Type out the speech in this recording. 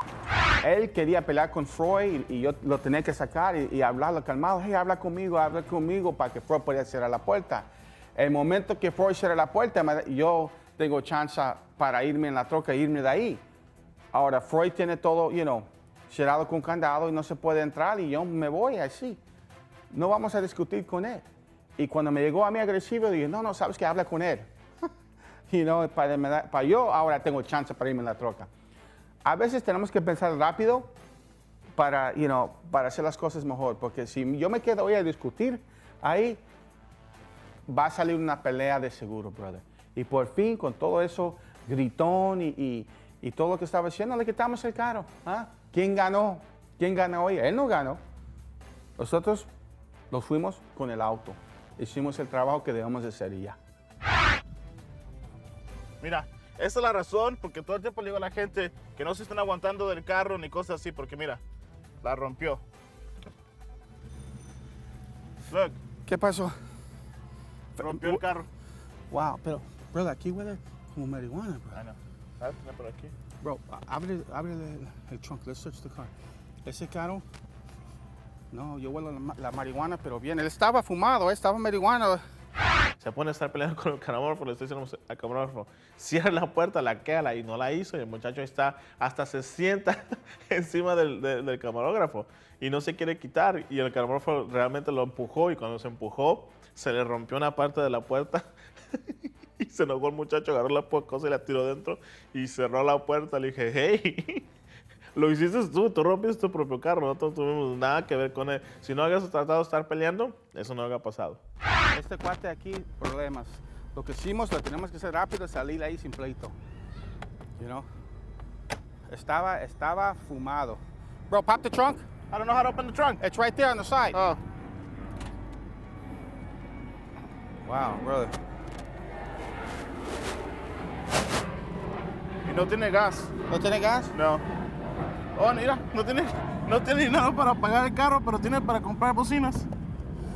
Él quería pelear con Freud y, y yo lo tenía que sacar y, y hablarlo calmado. Hey, habla conmigo, habla conmigo para que Freud pueda cerrar la puerta. El momento que Freud cierra la puerta, yo tengo chance para irme en la troca e irme de ahí. Ahora, Freud tiene todo, you know, cerrado con candado y no se puede entrar y yo me voy así. No vamos a discutir con él. Y cuando me llegó a mí agresivo, dije, no, no, sabes que habla con él. y no, para, para yo ahora tengo chance para irme en la troca. A veces tenemos que pensar rápido para, you know, para hacer las cosas mejor, porque si yo me quedo hoy a discutir, ahí va a salir una pelea de seguro, brother. Y por fin, con todo eso, gritón y- y todo lo que estaba haciendo, le quitamos el carro. ¿ah? ¿Quién ganó? ¿Quién ganó hoy? Él no ganó. Nosotros nos fuimos con el auto. Hicimos el trabajo que debemos de hacer y ya. Mira, esa es la razón porque todo el tiempo le digo a la gente que no se estén aguantando del carro ni cosas así, porque mira, la rompió. Look, ¿Qué pasó? rompió el carro. Wow, pero, brother, aquí huele como marihuana, bro. Ah, por aquí. Bro, abre, abre el, el trunk, let's search the car. Ese carro, no, yo huelo la, la marihuana, pero bien. Él estaba fumado, eh, estaba marihuana. Se pone a estar peleando con el camarógrafo, le estoy diciendo al camarógrafo, cierra la puerta, la queda y no la hizo. Y el muchacho está, hasta se sienta encima del, del- del camarógrafo y no se quiere quitar. Y el camarógrafo realmente lo empujó y cuando se empujó, se le rompió una parte de la puerta. y se enojó el muchacho, agarró la cosa y la tiró dentro y cerró la puerta. Le dije, hey, lo hiciste tú, tú rompiste tu propio carro, no tuvimos nada que ver con él. Si no habías tratado de estar peleando, eso no había pasado. Este cuate aquí, problemas. Lo que hicimos, lo tenemos que hacer rápido, salir ahí sin pleito. You know? Estaba, estaba fumado. Bro, pop the trunk. I don't know how to open the trunk. It's right there on the side. Oh. Wow, brother. Y no tiene gas. ¿No tiene gas? No. Oh, mira, no tiene, no tiene dinero para pagar el carro, pero tiene para comprar bocinas.